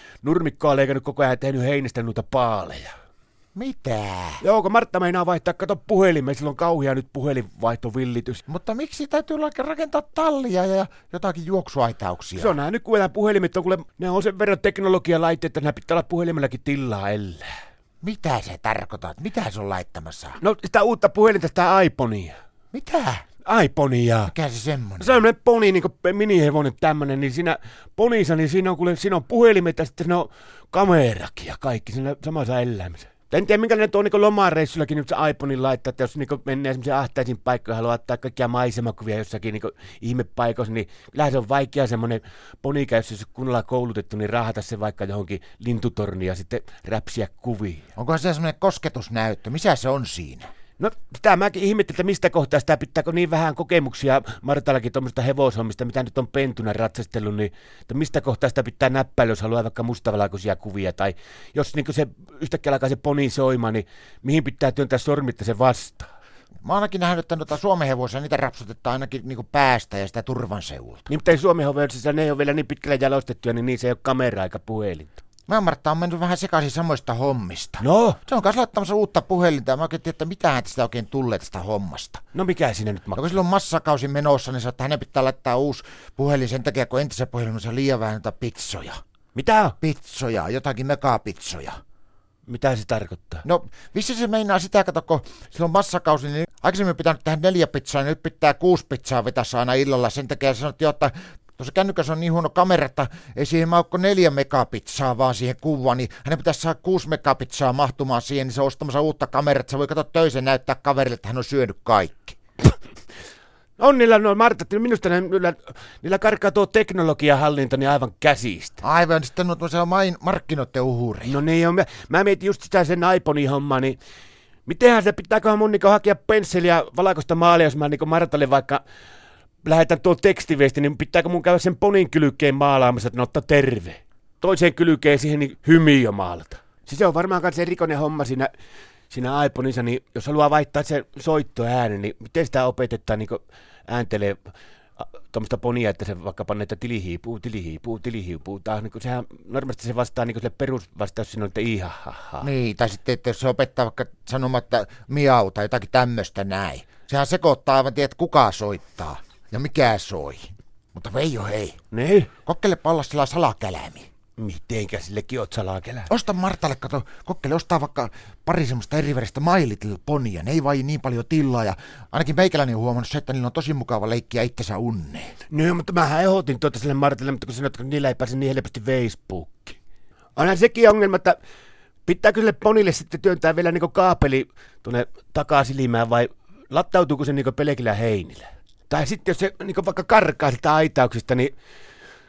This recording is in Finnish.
nurmikkoa, leikannut koko ajan ja tehnyt heinistä noita paaleja. Mitä? Joo, kun Martta meinaa vaihtaa, kato puhelimeen, sillä on kauhea nyt puhelinvaihtovillitys. Mutta miksi täytyy la- rakentaa tallia ja jotakin juoksuaitauksia? Se on nämä nykyään puhelimet, on kuule, ne on sen verran teknologialaitteita, että nämä pitää olla puhelimellakin tilaa ellei. Mitä sä tarkoitat? Mitä se on laittamassa? No sitä uutta puhelinta, sitä iPonea. Mitä? iPonea. Mikä se semmonen? Se on semmonen poni, niin minihevonen tämmönen, niin siinä ponissa, niin siinä on, kuule, siinä on puhelimet ja sitten siinä on kamerakin ja kaikki siinä samassa elämässä. En tiedä, minkälainen tuo niin lomareissullakin nyt se iPonein laittaa, että jos niin menee semmoisiin ahtaisiin paikkoihin ja haluaa ottaa kaikkia maisemakuvia jossakin niin ihmepaikoissa, niin kyllähän se on vaikea semmoinen ponika, jos ei se ole kunnolla koulutettu, niin rahata se vaikka johonkin lintutorniin ja sitten räpsiä kuvia. Onko se semmoinen kosketusnäyttö? Missä se on siinä? No sitä mäkin ihmettelin, että mistä kohtaa sitä pitääkö niin vähän kokemuksia Martallakin tuommoista hevoshommista, mitä nyt on pentuna ratsastellut, niin että mistä kohtaa sitä pitää näppäillä, jos haluaa vaikka mustavalkoisia kuvia, tai jos niin se yhtäkkiä alkaa se poni soimaan, niin mihin pitää työntää sormitta se vastaan. Mä oon ainakin nähnyt, että noita Suomen hevosia, niitä rapsutetaan ainakin niinku päästä ja sitä turvan seulta. Niin mutta ei Suomen hovelsissa, ne ei ole vielä niin pitkällä jalostettuja, niin niissä ei ole kameraa eikä puhelinta. Mä ja Martta on mennyt vähän sekaisin samoista hommista. No, Se on kanssa laittamassa uutta puhelinta ja mä oikein tiedä, että mitähän sitä oikein tulee tästä hommasta. no mikä siinä nyt Ja maksaa? kun sillä on massakausi menossa, niin sanoo, että hänen pitää laittaa uusi puhelin sen takia, kun entisessä puhelimessa on liian vähän noita pitsoja. Mitä? Pitsoja, jotakin megapitsoja. Mitä se tarkoittaa? No, vissi se meinaa sitä, kato, kun sillä on massakausi, niin aikaisemmin pitänyt tehdä neljä pizzaa, niin nyt pitää kuusi pizzaa vetässä aina illalla. Sen takia sanottiin, että tuossa kännykässä on niin huono kamera, että ei siihen maukko neljä megapizzaa vaan siihen kuvaan, niin hänen pitäisi saada kuusi megapizzaa mahtumaan siihen, niin se on ostamassa uutta kameraa, että se voi katsoa töisen ja näyttää kaverille, että hän on syönyt kaikki. On niillä noin Martat, niin minusta ne, niillä, niillä karkaa tuo teknologiahallinta niin aivan käsistä. Aivan, sitten on tuossa main markkinoiden uhuri. No niin, joo, mä, mä mietin just sitä sen iPonin hommaa, niin mitenhän se pitääköhän mun niinku hakea pensseliä valkoista maalia, jos mä niinku Martalle vaikka lähetän tuon tekstiviesti, niin pitääkö mun käydä sen ponin kylkeen maalaamassa, että no ottaa terve. Toiseen kylkeen siihen niin hymiö maalata. Siis se on varmaan myös se rikonen homma siinä, siinä iPhoneissa, niin jos haluaa vaihtaa sen soittoäänen, niin miten sitä opetetaan niin ääntelee tuommoista ponia, että se vaikka panee, että tilihiipuu, tilihiipuu, tilihiipuu. Tää, niin sehän normaalisti se vastaa niin sille perusvastaus, siinä on, että ihahaha. Niin, tai sitten, että jos se opettaa vaikka sanomatta miau tai jotakin tämmöistä näin. Sehän sekoittaa aivan tiedät, kuka soittaa ja mikä soi. Mutta Veijo, hei, Niin. kokkele olla sillä salakälämi. Mitenkä sillekin oot salakelä? Osta Martalle, kato, kokkele ostaa vaikka pari semmoista eri väristä My Little Ponya. Ne ei vain niin paljon tilaa ja ainakin meikäläinen on huomannut se, että niillä on tosi mukava leikkiä itsensä unneen. No, mutta mä ehdotin tuota sille Martille, mutta kun sanoit, että niillä ei pääse niin helposti Facebookiin. Onhan sekin ongelma, että pitääkö sille ponille sitten työntää vielä niin kaapeli tuonne takasilimään vai lattautuuko se niin pelkillä heinillä? Tai sitten jos se niin vaikka karkaa sitä aitauksista, niin